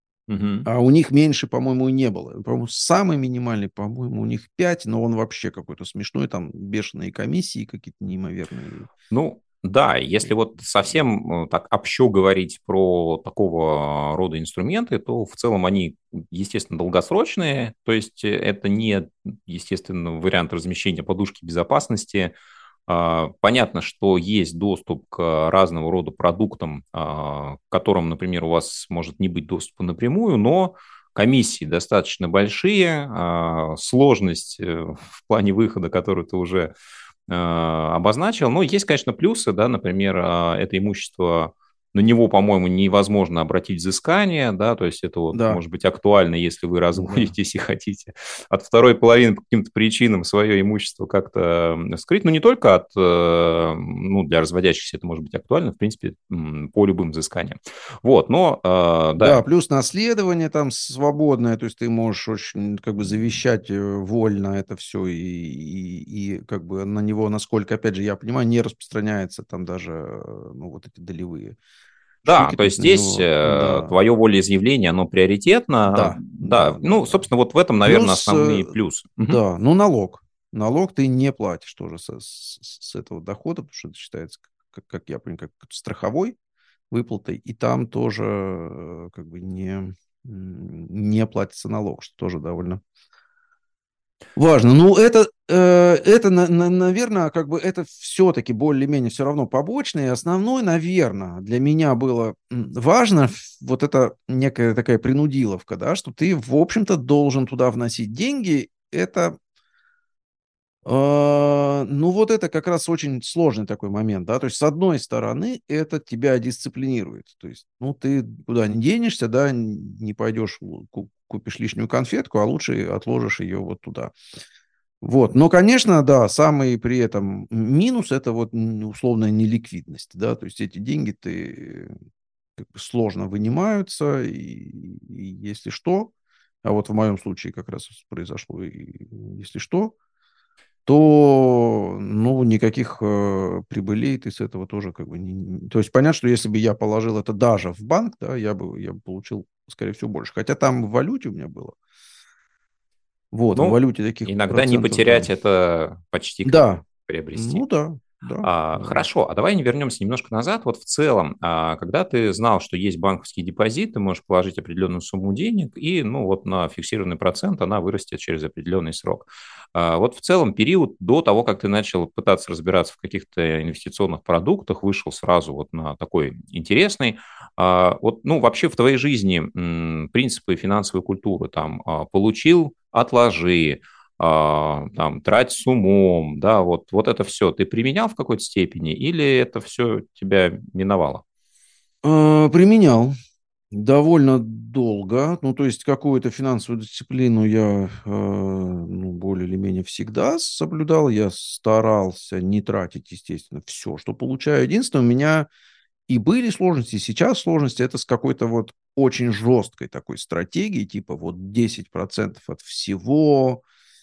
Угу. А у них меньше, по-моему, не было. По-моему, самый минимальный, по-моему, у них 5, но он вообще какой-то смешной, там бешеные комиссии какие-то неимоверные. Ну, да, если вот совсем э, так общо говорить про такого рода инструменты, то в целом они, естественно, долгосрочные, то есть э, это не, естественно, вариант размещения подушки безопасности, понятно, что есть доступ к разного рода продуктам, а, к которым, например, у вас может не быть доступа напрямую, но комиссии достаточно большие, а, сложность э, в плане выхода, которую ты уже обозначил. Но есть, конечно, плюсы, да, например, это имущество на него, по-моему, невозможно обратить взыскание, да, то есть это вот да. может быть актуально, если вы разводитесь да. и хотите от второй половины по каким-то причинам свое имущество как-то скрыть, но не только от, э, ну, для разводящихся это может быть актуально, в принципе, по любым взысканиям. Вот, но, э, да. Да, плюс наследование там свободное, то есть ты можешь очень как бы завещать э, вольно это все и, и, и как бы на него, насколько, опять же, я понимаю, не распространяется там даже, ну, вот эти долевые да, то есть здесь него, да. твое волеизъявление, оно приоритетно. Да, да. ну, собственно, вот в этом, наверное, Плюс, основные э, плюсы. Да, ну налог. Налог ты не платишь тоже с, с, с этого дохода, потому что это считается, как, как я понимаю, как страховой выплатой, и там тоже э, как бы не, не платится налог, что тоже довольно Важно. Ну, это, э, это на, на, наверное, как бы это все-таки более-менее все равно побочное. Основной, наверное, для меня было важно вот это некая такая принудиловка, да, что ты, в общем-то, должен туда вносить деньги. Это а, ну, вот это как раз очень сложный такой момент, да, то есть с одной стороны это тебя дисциплинирует, то есть, ну, ты куда не денешься, да, не пойдешь, купишь лишнюю конфетку, а лучше отложишь ее вот туда. Вот, но, конечно, да, самый при этом минус это вот условная неликвидность, да, то есть эти деньги ты как бы сложно вынимаются, и, и если что, а вот в моем случае как раз произошло, и, если что, то ну, никаких э, прибылей ты с этого тоже как бы не... То есть понятно, что если бы я положил это даже в банк, да, я бы, я бы получил, скорее всего, больше. Хотя там в валюте у меня было. Вот, ну, в валюте таких Иногда не потерять да. это почти да. приобрести. Ну да, да, а, да. Хорошо, а давай не вернемся немножко назад. Вот в целом, а, когда ты знал, что есть банковский депозит, ты можешь положить определенную сумму денег, и ну, вот на фиксированный процент она вырастет через определенный срок. А, вот в целом период до того, как ты начал пытаться разбираться в каких-то инвестиционных продуктах, вышел сразу вот на такой интересный. А, вот, ну, вообще в твоей жизни м, принципы финансовой культуры там а, получил, отложи, там, трать с умом, да, вот, вот это все ты применял в какой-то степени или это все тебя миновало? А, применял. Довольно долго, ну, то есть какую-то финансовую дисциплину я а, ну, более или менее всегда соблюдал, я старался не тратить, естественно, все, что получаю. Единственное, у меня и были сложности, и сейчас сложности, это с какой-то вот очень жесткой такой стратегией, типа вот 10% от всего,